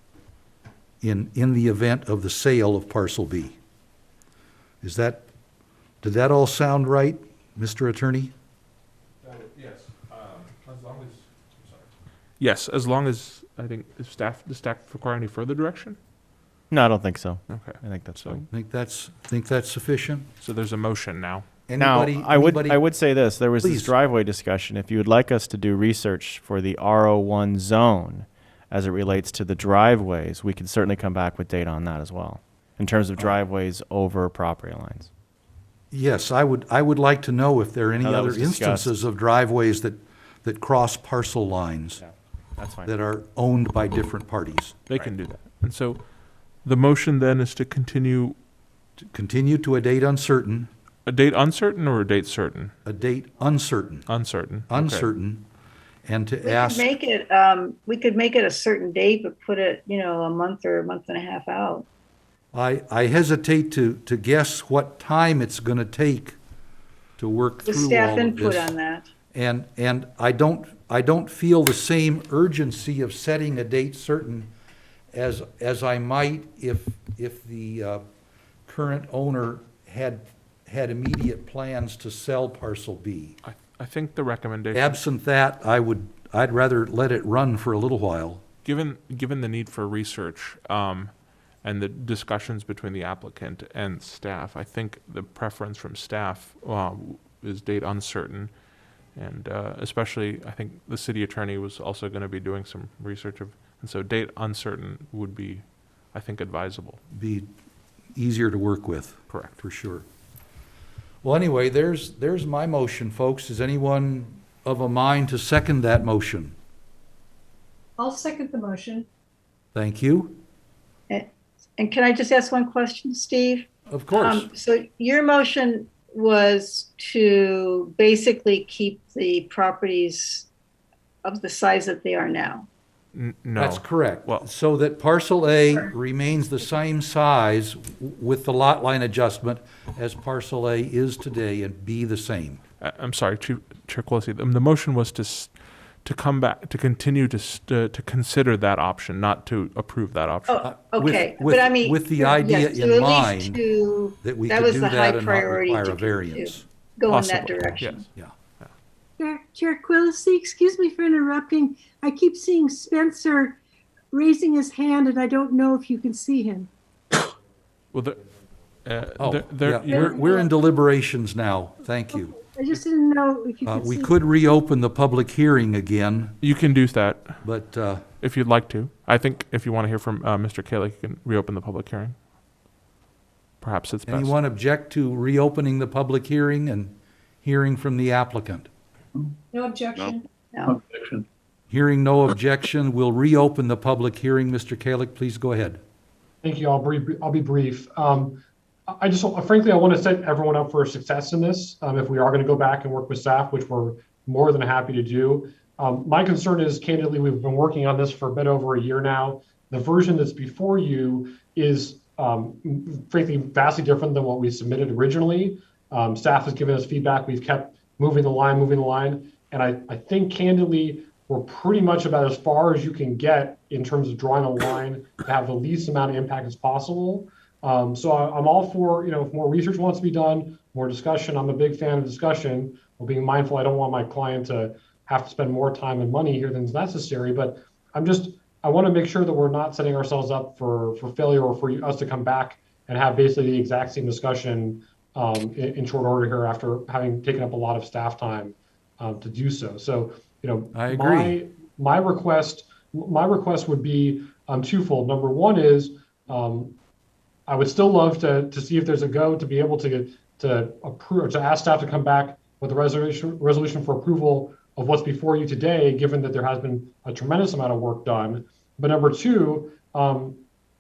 in, in the event of the sale of parcel B. Is that, did that all sound right, Mr. Attorney? Yes, um, as long as, Yes, as long as, I think, if staff, does staff require any further direction? No, I don't think so. Okay, I think that's So- fine. Think that's, think that's sufficient? so there's a motion now. Now, Anybody- I would, anybody- I would say this, there was Please. this driveway discussion. If you would like us to do research for the RO1 zone as it relates to the driveways, we can certainly come back with data on that as well, in terms of Oh. driveways over property lines. Yes, I would, I would like to know if there are any Now, that other was discussed. instances of driveways that, that cross parcel lines That's fine. that are owned by different parties. They can do that. And so the motion then is to continue To Continue to a date uncertain, a date uncertain or a date certain? a date uncertain, Uncertain. Okay. uncertain, and to We ask, could make it, um, we could make it a certain date, but put it, you know, a month or a month and a half out. I, I hesitate to, to guess what time it's gonna take to work The through all of this. staff input on that. And, and I don't, I don't feel the same urgency of setting a date certain as, as I might if, if the uh, current owner had, had immediate plans to sell parcel B. I, I think the recommendation, Absent that, I would, I'd rather let it run for a little while. given, given the need for research, um, and the discussions between the applicant and staff, I think the preference from staff, uh, is date uncertain. And, uh, especially, I think the city attorney was also gonna be doing some research of, and so date uncertain would be, I think, advisable. Be easier to work with. Correct. for sure. Well, anyway, there's, there's my motion, folks. Is anyone of a mind to second that motion? I'll second the motion. Thank you. And can I just ask one question, Steve? Of course. Um, So your motion was to basically keep the properties of the size that they are now. N- no. That's correct. Well- So that parcel A remains the same size w- with the lot line adjustment as parcel A is today and B the same. I- I'm sorry, Chief Chair Quilisi, the, the motion was to, s- to come back, to continue to, s- to, to consider that option, not to approve that option. Oh, Uh, with- okay, with- but I mean. with the yes, idea to in at least mind To That we That could was do the high that and not priority require to a do. variance. go in that Possible, direction. yes. Chair, Chair Quillisi, excuse me for interrupting. I keep seeing Spencer raising his hand and I don't know if you can see him. Well, there, uh, Oh, there, yeah, there, we're, we're in deliberations now. Thank you. I just didn't know if you Uh, could see. we could reopen the public hearing again, you can do that but, uh, if you'd like to. I think if you want to hear from, uh, Mr. Kalik, you can reopen the public hearing. Perhaps it's best. Anyone object to reopening the public hearing and hearing from the applicant? No objection. No, Hearing no objection, we'll reopen the public hearing. Mr. Kalik, please go ahead. Thank you. I'll be, I'll be brief. Um, I- I just, frankly, I want to set everyone up for success in this. Um, if we are going to go back and work with staff, which we're more than happy to do. Um, my concern is candidly, we've been working on this for a bit over a year now. The version that's before you is, um, frankly, vastly different than what we submitted originally. Um, staff has given us feedback. We've kept moving the line, moving the line. And I, I think candidly, we're pretty much about as far as you can get in terms of drawing a line to have the least amount of impact as possible. Um, so I, I'm all for, you know, if more research wants to be done, more discussion. I'm a big fan of discussion. Well, being mindful, I don't want my client to have to spend more time and money here than's necessary. But I'm just, I want to make sure that we're not setting ourselves up for, for failure or for us to come back and have basically the exact same discussion um, in, in short order here after having taken up a lot of staff time um, to do so. So, you know, I agree. My, my request, my request would be um, twofold. Number one is um, I would still love to, to see if there's a go to be able to to approve to ask staff to come back with a resolution resolution for approval of what's before you today, given that there has been a tremendous amount of work done. But number two, um,